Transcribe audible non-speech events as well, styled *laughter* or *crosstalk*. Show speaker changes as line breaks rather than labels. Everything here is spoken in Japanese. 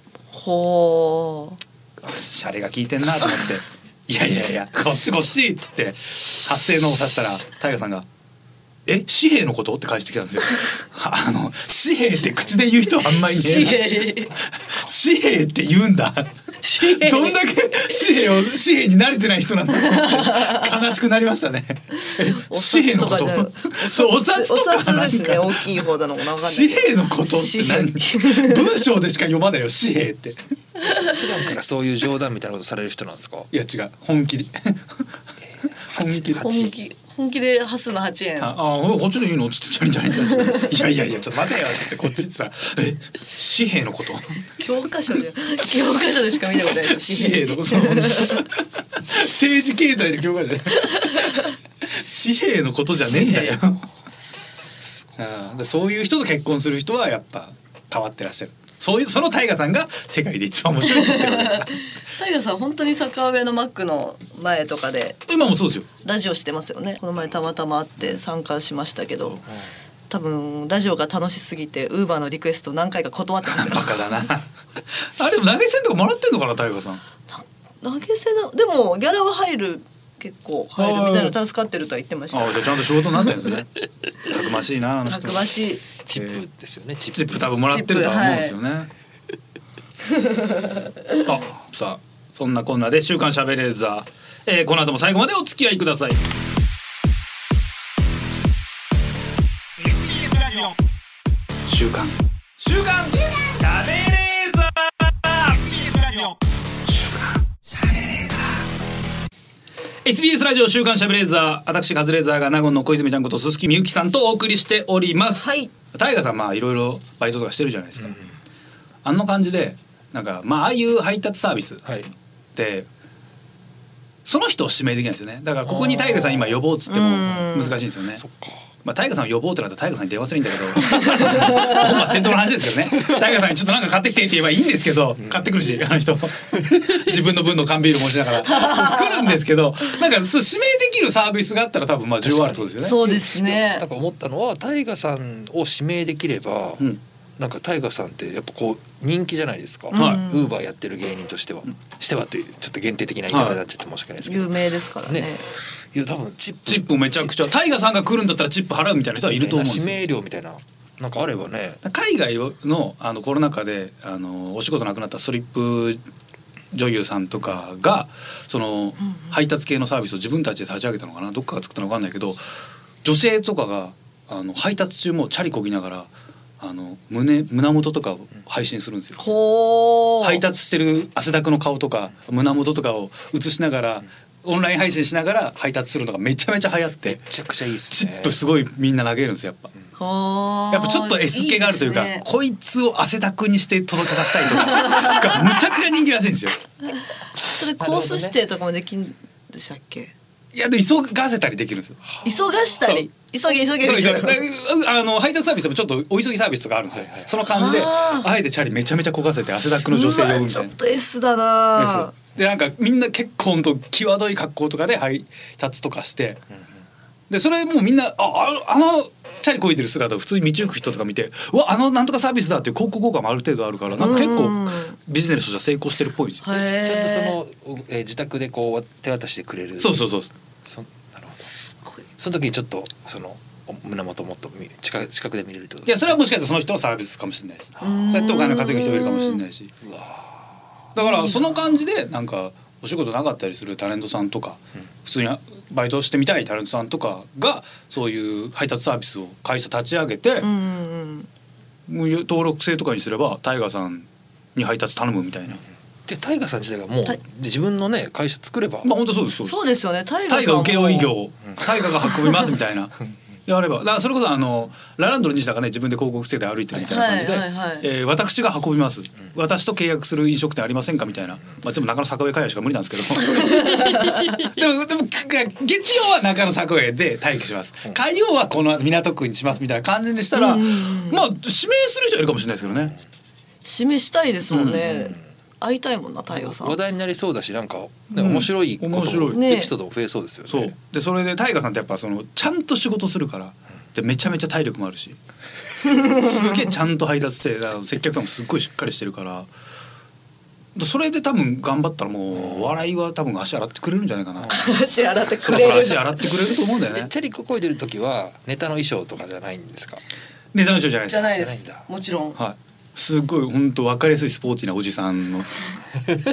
ほ
シャレが効いてんなと思 *laughs* って「いやいやいやこっちこっち」っつって発声のを指したら大我さんが「え紙幣のこと?」って返してきたんです *laughs* よ。あの紙幣って口で言う人はあんま
う
りね
紙幣
紙幣って言うん *laughs* だ。どんだけ紙幣を紙幣に慣れてない人なんだと思って悲しくなりましたね。
お
紙幣
札
の
と
こ
か
と
じゃない
そうお札とか
お札です
な
ね
んか
大きい方だのかなわかんない
紙幣のことって何文章でしか読まないよ紙幣って。
普段からそういう冗談みたいなことされる人なんですか
いや違う本気で本気で
本気本気で端数の8円
ああこっちでいいのっつってチャリンチャリンチャリンいやいやいやちょっと待てよっつってこっちってさ「え紙幣のこと
教科書で教科書でしか見たことない
*laughs*
です
紙幣のこと政治経済の教科じゃない *laughs* 紙幣のことじゃねえんだよ」うんでそういう人と結婚する人はやっぱ変わってらっしゃるそういうその大ガさんが世界で一番面白いって言ってるわけだから
タイガーさん本当に坂上のマックの前とかで
*laughs* 今もそうですよ
ラジオしてますよねこの前たまたま会って参加しましたけど多分ラジオが楽しすぎてウーバーのリクエスト何回か断ってました
バカだなあれでも投げ銭とかもらってんのかな大ガさん
投げ銭のでもギャラは入る結構入るみたいな助かってるとは言ってました
ああじゃあちゃんと仕事になってるんですね。たくましいなあの
た
人。
くましい
チップですよねチップ
チップ多分もらってるとは思うんですよね。あさあそんなこんなで週刊しゃべれーザー、えー、この後も最後までお付き合いください。
週刊
週刊しゃべれーザー。SBS ラジオ週刊しゃべれーザー私カズレーザーが名護の小泉ちゃんこと鈴木みゆきさんとお送りしております。
はい
タイガさんまあいろいろバイトとかしてるじゃないですか、あの感じでなんかまあああいう配達サービスっ
はい
てその人を指名できないんですよねだからここにタイガさん今呼ぼうっつっても難しいんですよねまあ、タイガさんを呼ぼうってなったらタイガさんに電話するんだけど本末戦闘の話ですけどねタイガさんにちょっとなんか買ってきてって言えばいいんですけど買ってくるしあの人自分の分の缶ビール持ちながら来るんですけどなんかそう指名できるサービスがあったら多分まあ需要あるってことですよね。
そうですね
なんか思ったのはタイガさんを指名できれば、
うん
なんかタイガさんってやっぱこう人気じゃないですか、ウ
はい
ーバーやってる芸人としては、してはというちょっと限定的な言い方になっちゃって申し訳ないですけど、
有名ですからね
ねいや多分チップ
チップめちゃくちゃタイガさんが来るんだったらチップ払うみたいな人はいると思うんですよ
指名料みたいななんかあればね
海外のあのコロナ禍であのお仕事なくなったストリップ女優さんとかがその配達系のサービスを自分たちで立ち上げたのかなどっかが作ったのか分かんないけど女性とかがあの配達中もチャリこぎながらあの胸胸元とかを配信するんですよ。
ほー
配達してる汗だくの顔とか胸元とかを映しながらオンライン配信しながら配達するのがめちゃめちゃ流行って
めちゃくちゃいいっす
チッ
ね
プすごいみんな投げるんですよやっぱ。
ほー
やっぱちょっと S 気があるというか
いですね
こいつを汗だくにして届けさせたいとかがむちゃくちゃ人気らしいんですよ。
それコース指定とかもできんでしたっけ
いやで急がせたりできるんですよ。
急がしたり急げ急げ
そう
みたい
急
な
があの配達サービスでもちょっとお急ぎサービスとかあるんですよ。その感じで
あ
あえてチャリめちゃめちゃ焦がせて汗だくの女性呼ぶ
うわ
み
ち
た
ょ
い
っ
な。
と S だな
でなんかみんな結構ほんと際どい格好とかで配達とかして、でそれもうみんなあああのチャリこいでる姿を普通に道行く人とか見てうわあのなんとかサービスだっていう広告効果もある程度あるからなんか結構
うん
ビジネスとしては成功してるっぽいんですよ。
へー
ちゃんとその、えー自宅でこう手渡してくれる
そうそうそう
そなるほどその時にちょっとそのお胸元もっと見近く近くで見れるってこと
いや
です
それはもしかしたらその人のサービスかもしれないですそうやってお金稼ぐ人もいるかもしれないしだからその感じでなんかお仕事なかったりするタレントさんとか普通にバイトしてみたいタレントさんとかがそういう配達サービスを会社立ち上げて
うんうん
もう登録制とかにすればタイガーさんに配達頼むみたいな
でタイガーさん自体がもう
タイ
自分のね会社作れば、
まあ本当そうです
う
そうんです
そうですよねタイガ
タ
ー
イ
さん
が
も
請負業タイがが運びますみたいな。 *laughs* やればだからそれこそあのラランドの西田がね自分で広告制で歩いてるみたいな感じで、
はいはいはい
えー私が運びます、私と契約する飲食店ありませんかみたいな、まあ、でも中野坂上会社しか無理なんですけど *laughs* でもでも月曜は中野坂上で待機します火曜はこの後港区にしますみたいな感じにしたら、
うんうんうん
まあ指名する人いるかもしれないですけどね。
示したいですもんね会いたいもんなタイガーさん
話題になりそうだしなんか、ね
ん
面白いことも
面白い
ね
エピソードも増えそうですよね
そうでそれでタイガーさんってやっぱそのちゃんと仕事するからでめちゃめちゃ体力もあるしすげえちゃんと配達してあの接客さんもすっごいしっかりしてるからでそれで多分頑張ったらもうお笑いは多分足洗ってくれるんじゃないかな
足洗って
そ
く
ろ
れ
そ
る
ろ足洗ってくれると思うんだよ
え
ね
チャリここいでる時はネタの衣装とかじゃないんですか
ネタの人じゃないです
じゃないです
じゃないん
もちろん
はいすごい本当分かりやすいスポーティーなおじさんの